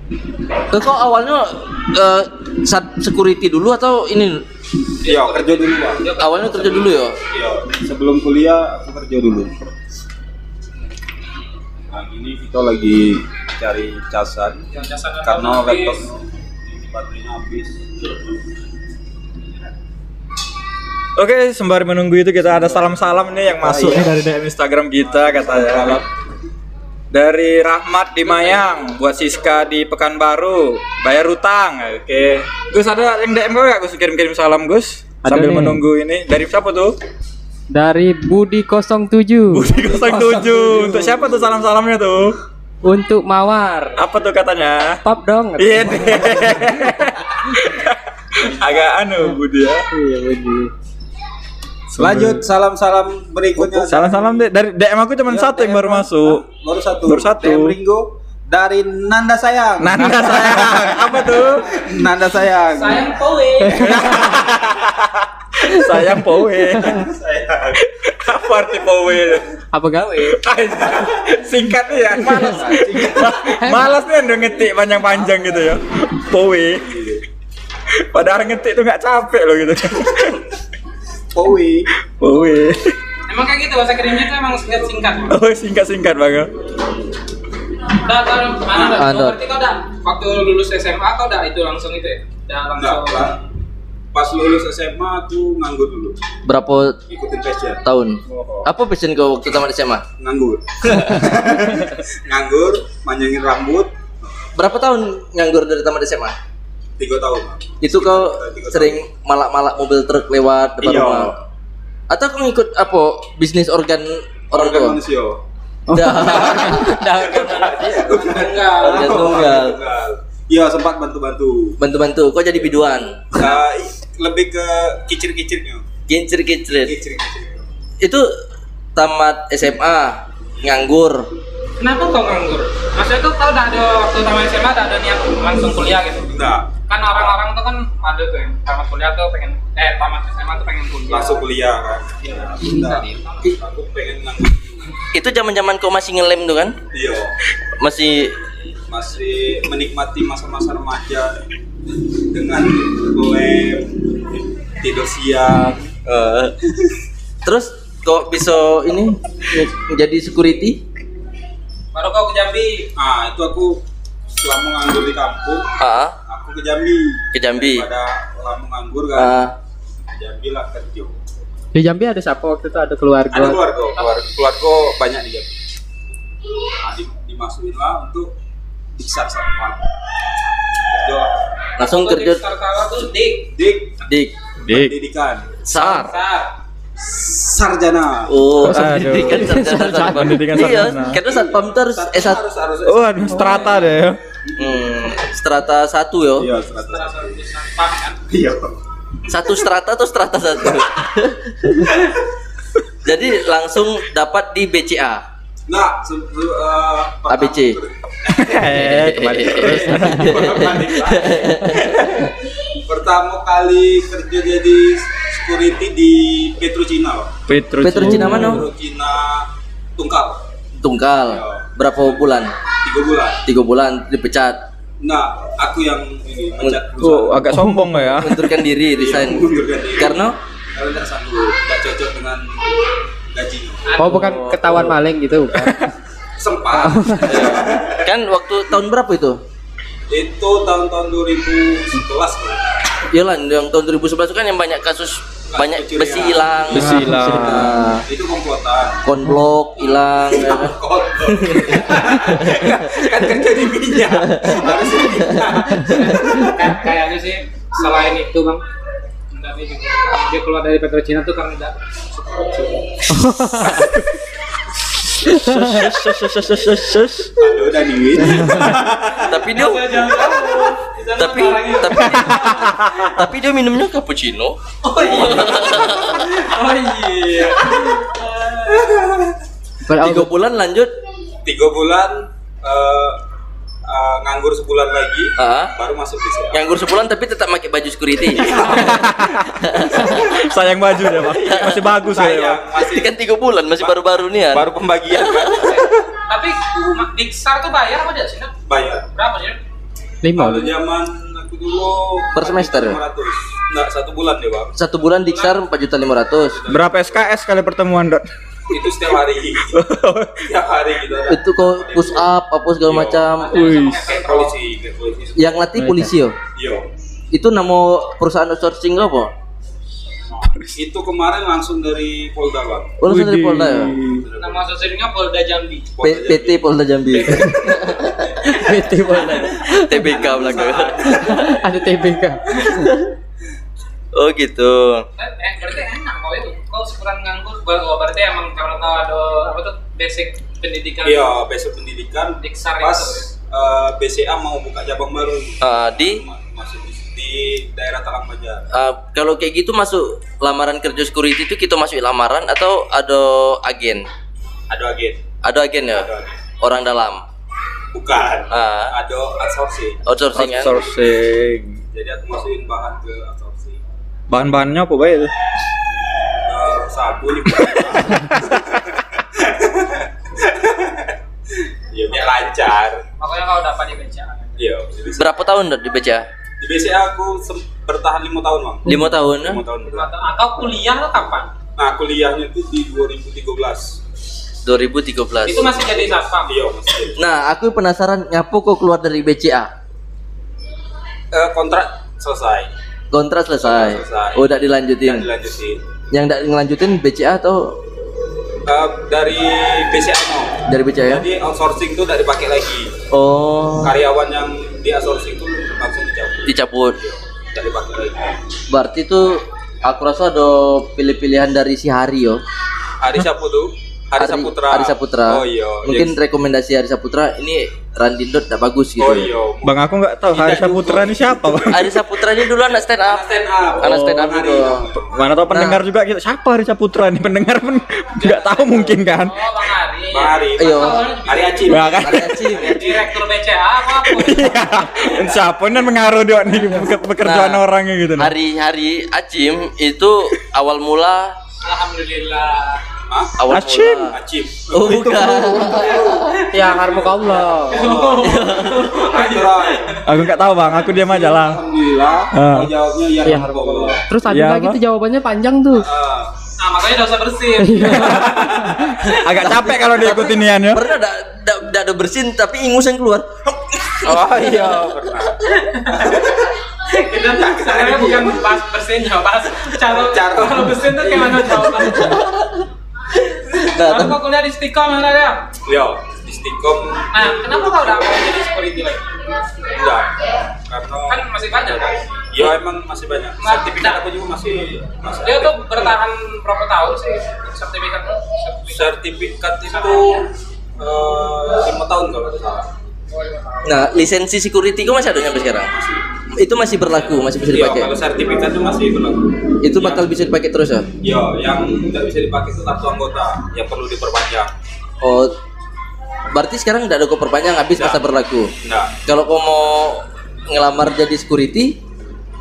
Eh, Kok awalnya eh, sat- security dulu atau ini Iya, kerja dulu, Bang. awalnya kerja dulu ya? Iya, sebelum kuliah aku kerja dulu. Nah, ini kita lagi cari casan karena laptop baterainya habis. Oke, sembari menunggu itu kita ada salam-salam nih yang masuk nih dari DM Instagram kita katanya. Dari Rahmat di Mayang buat Siska di Pekanbaru, bayar utang. Oke. Gus ada yang DM kau gak Gus kirim-kirim salam Gus? Ada Sambil nih. menunggu ini dari siapa tuh? Dari Budi 07 Budi 07 Untuk siapa tuh salam-salamnya tuh? untuk Mawar. Apa tuh katanya? Pop dong. Iya deh Agak anu Budi ya Iya, Budi. Lanjut salam-salam berikutnya Salam-salam deh Dari DM aku cuma satu yang baru masuk baru satu Baru satu. Nah. DM Ringo dari Nanda sayang Nanda sayang Apa tuh? Nanda sayang sayang kowe Sayang Powe Apa arti Powe? Apa gawe? Singkatnya ya Malas Malas nih udah ngetik panjang-panjang gitu ya Powe Padahal ngetik tuh nggak capek loh gitu. Owi. Oh, weh. Emang kayak gitu bahasa kerennya itu emang singkat-singkat. oh singkat-singkat bang. Udah, kalau mana dah? Ah, Kau dah. Berarti kau dah waktu lulus SMA kau dah itu langsung itu ya? Dah Enggak, langsung. Pak. Pas lulus SMA tuh nganggur dulu. Berapa Ikutin ya. passion. tahun? Apa passion kau waktu tamat SMA? Nganggur. nganggur, manjangin rambut Berapa tahun nganggur dari tamat SMA? 3 tahun. Itu kau sering malak-malak mobil truk lewat depan Iya. rumah. Atau kau ngikut apa bisnis organ orang Organ tua? manusia. Dah. Enggak. Organ tunggal. Iya, sempat bantu-bantu. Bantu-bantu, kau jadi biduan. Nah, i- lebih ke kicir-kicirnya. Kincir-kincir. Kicir-kicir. Itu tamat SMA nganggur. Kenapa kau nganggur? Maksudnya tuh kau dah ada waktu tamat SMA dah ada niat langsung kuliah gitu. Enggak, Kan orang-orang tuh kan ada tuh yang tamat kuliah tuh pengen eh tamat SMA tuh pengen kuliah. langsung kuliah kan. Iya. Enggak. I- Aku pengen nganggur. Itu zaman-zaman kau masih ngelem tuh kan? Iya. Masih Masih menikmati masa-masa remaja dengan boleh tidur siang. eh, terus kok bisa ini menjadi security? Baru kau ke Jambi. Ah, itu aku selama nganggur di kampung, Ah, aku ke Jambi. ke Jambi. Pada lama nganggur kan, Ah, ke Jambi lah kerja. Di Jambi ada siapa waktu itu ada keluarga? Ada keluarga, keluarga, keluarga banyak di Jambi. Nah, di- dimasukin lah untuk besar sama kerja lah. langsung Kau di kerja Sarkawa tuh dik. Dik, dik pendidikan, sar. Sar. sarjana. Oh, Aduh. pendidikan sarjana. sarjana. Pendidikan Iya, sarjana. karena satpam terus Sarjana Eh, S1 harus harus Oh, aduh, strata deh. eh, ya. hmm, strata satu yo. Iya, sarjana. kan? Iya. Satu strata atau strata satu. Jadi langsung dapat di BCA. Nah, se- se- eh, pertama- ABC. Eh, kembali terus. Pertama kali kerja jadi security di Petrocina, Pak. Petrus. Petrocina mana? Petrocina Tungkal. Tunggal. Berapa bulan? Tiga bulan. Tiga bulan dipecat. Nah, aku yang ini mencat Oh, perusahaan. agak sombong ya. Mengundurkan diri, resign. Mengundurkan diri. Karena Karena tidak sanggup, tidak cocok dengan gajinya. Oh bukan ketahuan maling gitu. bukan. Sempat. kan waktu tahun berapa itu? Itu tahun-tahun 2011 Pak. Iyalah Iya, yang tahun 2011 itu kan yang banyak kasus banyak Pencurian. besi hilang, Besi lah. Ah, Itu komplotan. konblok hilang. ya kan? Kotor. kan kerja di minyak. Harus di minyak. Kayak- kayaknya sih selain itu bang tapi juga karena dia keluar dari Petrocina tuh karena tidak Aduh, udah duit. tapi dia Iya, tapi tapi tapi dia minumnya cappuccino. oh iya Padahal Tiga bulan lanjut. Tiga bulan eh, eh, nganggur sebulan lagi, Ah, baru masuk di sini. nganggur sebulan tapi tetap pakai baju security. Sayang baju deh, Pak. Masih bagus ya, Pak. Sayang, masih Ini kan tiga bulan masih baru-baru nih kan. baru pembagian kan? tapi Ma- Diksar tuh bayar apa tidak sih Nat? Bayar. berapa sih Nat? lima. Kalau zaman aku dulu Per semester? ya? 500. Enggak, satu bulan deh, Bang. Satu bulan diksar 4.500. Berapa SKS kali pertemuan, Dot? Itu setiap hari. setiap hari gitu. ada. Itu kok push up apa segala macam. Kayak polisi, kayak polisi. Iya. Yang latih polisi yo. Yo. Itu nama perusahaan outsourcing kau apa? Itu kemarin langsung dari Polda, Bang. Oh, langsung dari Polda ya? nama sosialnya Polda Jambi P PT Polda Jambi. PT Polda. TBK belakang. Ada TBK. Oh gitu. Eh, eh, berarti enak kau itu kau sekurang nganggur ber- oh, berarti emang karena kau ada apa tuh basic pendidikan Iya, besok pendidikan Diksar pas itu, ya? eh, BCA mau buka cabang baru Eh, di Ma- masuk di, di daerah Talang Banjar. eh, kalau kayak gitu masuk lamaran kerja security itu kita masuk lamaran atau ada agen? Ada agen, Ada agen ya? ada agen. Orang dalam. Bukan. Ah, Ada outsourcing. outsourcing kan? Outsourcing. Jadi aku masukin bahan ke outsourcing. Bahan-bahannya apa baik itu? Eh, sabu nih. Ya, biar lancar. makanya kau dapat di BCA Iya. jadi Berapa tahun Dot, di BCA? Di BCA aku sem- bertahan lima tahun bang ya? lima tahun ya? lima tahun bertahan Atau kuliah lo kapan? nah kuliahnya itu di 2013 2013 Itu masih jadi satpam. iya mas nah aku penasaran ngapo kok keluar dari BCA Eh, kontrak selesai kontrak selesai Selesai. oh tidak dilanjutin dan dilanjutin yang tidak ngelanjutin BCA atau Eh, dari BCA mau dari BCA ya jadi outsourcing itu tidak dipakai lagi oh karyawan yang di outsourcing itu langsung dicabut dicabut tidak dipakai lagi berarti tuh aku rasa ada pilih-pilihan dari si Hari yo Hari Sapu tuh Hari Saputra Hari Saputra oh iya mungkin Yang- rekomendasi Hari Saputra ini Randindo tidak bagus gitu oh iya Bang aku nggak tahu Harisha Putra ini siapa bang. Hari Saputra ini dulu anak stand up stand up anak stand up Hari. gitu Mana tahu pendengar juga kita siapa Harisha Putra nih pendengar pun nggak tahu mungkin kan. Oh, Bang Ari. Bang Hari ayo Hari Acim Wah kan Hari Acim. Direktur BCA apa? apa? Iya. Dan siapa ini mengaruh dia nih pe- pekerjaan Nah, orangnya gitu. nih. Hari Hari Acim itu awal mula Alhamdulillah. Hah? awal Acim. mula Acim Oh, bukan. Ya karmukallah. Akhirai. Aku nggak tahu bang, aku diam aja lah. Alhamdulillah Ah. Mau jawabnya ya Iya. Alhamdulillah Terus ada Ya, lagi apa? tuh jawabannya panjang tuh. Ah, Nah, makanya udah usah bersin. Agak capek kalau diikutin Nian ya. pernah tidak tidak ada bersin tapi ingus yang keluar Oh iya. Kita sebenarnya bukan bahas bersinnya, bahas cara cara kalau bersin tuh gimana jawaban. Nah, Kalau kok kuliah di Stikom mana ya? Yo Di Stikom Nah, kenapa kau udah mau jadi security lagi? Enggak Karena Kan masih banyak kan? Ya emang masih banyak Nah, Sertifikat aku juga masih masih Dia ada. tuh bertahan berapa tahun sih sertifikat lo? Sertifikat itu eh, lima tahun kalau tidak salah nah lisensi security kok masih ada sampai sekarang itu masih berlaku masih bisa Iya, dipakai kalau sertifikat itu masih berlaku. itu bakal bisa dipakai terus ya Iya, yang nggak bisa dipakai itu kartu anggota yang perlu diperpanjang. oh berarti sekarang tidak ada koper panjang habis masa berlaku Nggak, kalau kau mau ngelamar jadi security